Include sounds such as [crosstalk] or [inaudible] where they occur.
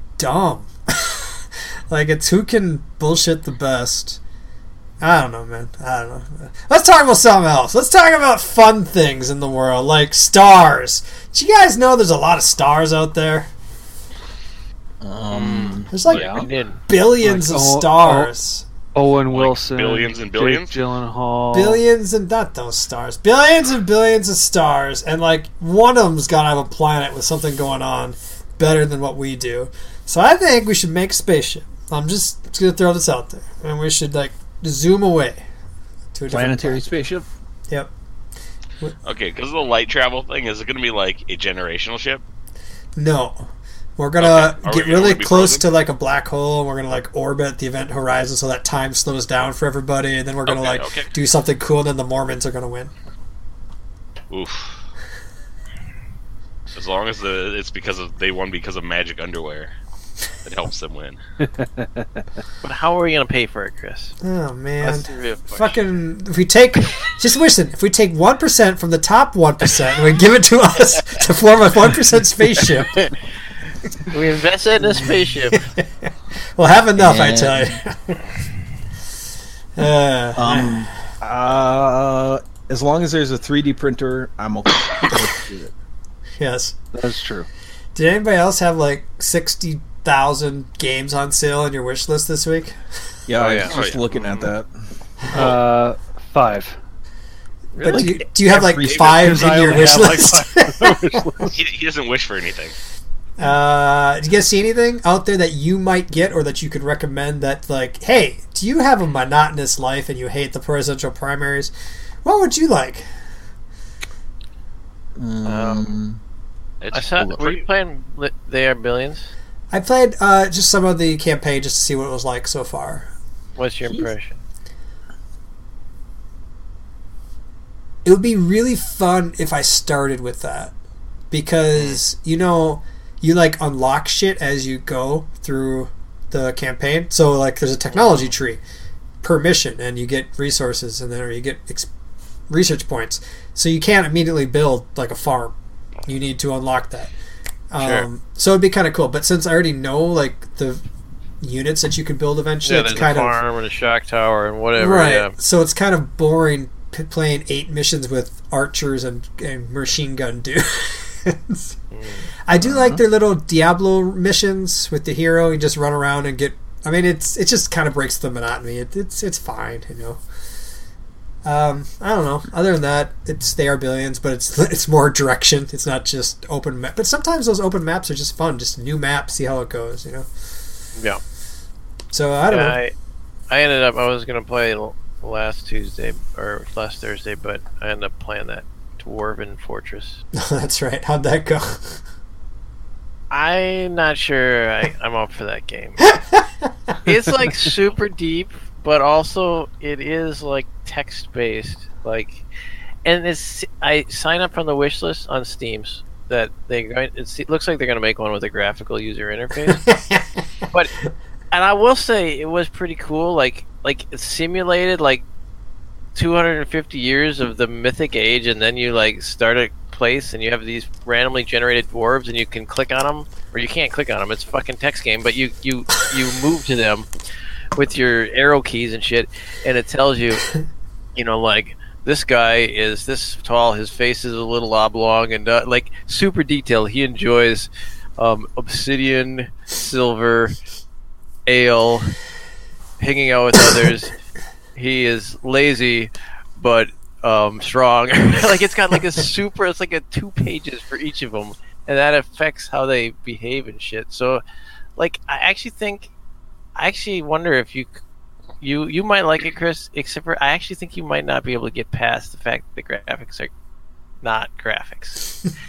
dumb. [laughs] like it's who can bullshit the best. I don't know, man. I don't know. Let's talk about something else. Let's talk about fun things in the world, like stars. Did you guys know there's a lot of stars out there? Um, There's like Yeah. I did. billions Like, of oh, oh. stars. Owen Wilson, billions and billions? Jake Gyllenhaal, billions and not those stars billions and billions of stars and like one of them's gotta have a planet with something going on better than what we do so i think we should make a spaceship i'm just gonna throw this out there and we should like zoom away to a different planetary planet. spaceship. yep Okay, because of the light travel thing, is it going to be like a generational ship? no we're gonna Okay. Are we get gonna really be close to frozen? like a black hole and we're gonna like orbit the event horizon so that time slows down for everybody and then we're gonna Okay, like okay. do something cool and then the mormons are gonna win Oof. As long as the, it's because of they won because of magic underwear, it helps them win. But how are we going to pay for it, Chris? oh man That's the real question. Fucking, if we take, just listen, if we take 1% from the top 1% and we give it to us [laughs] to form a 1% spaceship, We invested in [laughs] a spaceship. we'll have enough, I Yeah. tell you. [laughs] Uh, Um, uh, as long as there's a 3D printer, I'm okay. Let's do it. yes. That's true. Did anybody else have like 60,000 games on sale on your wish list this week? Yeah, Oh, I was yeah. Oh, just yeah. looking at that. Uh, five. But Like, do you, do you have like every- five 'Cause in I your only wish have, like, list? five on my wish list. He, he doesn't wish for anything. uh, did you guys see anything out there that you might get or that you could recommend that like, hey, do you have a monotonous life and you hate the presidential primaries? What would you like? Um, It's I saw. pretty- Were you playing? Li- They are billions. I played uh, just some of the campaign just to see what it was like so far. What's your Jeez. impression? It would be really fun if I started with that Mm. because you know you like unlock shit as you go through the campaign. So like there's a technology tree per mission, and you get resources, and then or you get ex- research points. So you can't immediately build like a farm. You need to unlock that. Um, Sure. So it'd be kind of cool. But since I already know like the units that you can build eventually, yeah, it's there's kind a of farm and a shock tower and whatever. Right. Yeah. So it's kind of boring p- playing eight missions with archers and, and machine gun dudes. [laughs] I do like their little Diablo missions with the hero. You just run around and get. I mean, it's it just kind of breaks the monotony. It, it's it's fine, you know. Um, I don't know. Other than that, it's they are billions, but it's [laughs] it's more direction. It's not just open map. But sometimes those open maps are just fun. Just new map, see how it goes, you know. Yeah. So I don't Yeah, know. I, I ended up. I was gonna play l- last Tuesday or last Thursday, but I ended up playing that Dwarven Fortress. [laughs] That's right. How'd that go? [laughs] I'm not sure. I, I'm up for that game. [laughs] it's like super deep, but also it is like text based. Like, and it's I sign up on the wish list on Steam's that they going. it's- It looks like they're going to make one with a graphical user interface. but and I will say it was pretty cool. Like like it simulated like 250 years of the mythic age, and then you like start a place and you have these randomly generated dwarves, and you can click on them or you can't click on them. It's a fucking text game, but you you you move to them with your arrow keys and shit, and it tells you, you know, like. This guy is this tall. His face is a little oblong and uh, like super detailed. He enjoys um, obsidian, silver, ale, hanging out with others. he is lazy, but um, strong. [laughs] like it's got like a super. It's like a two pages for each of them, and that affects how they behave and shit. So, like, I actually think, I actually wonder if you. c- You you might like it, Chris. Except for I actually think you might not be able to get past the fact that the graphics are not graphics,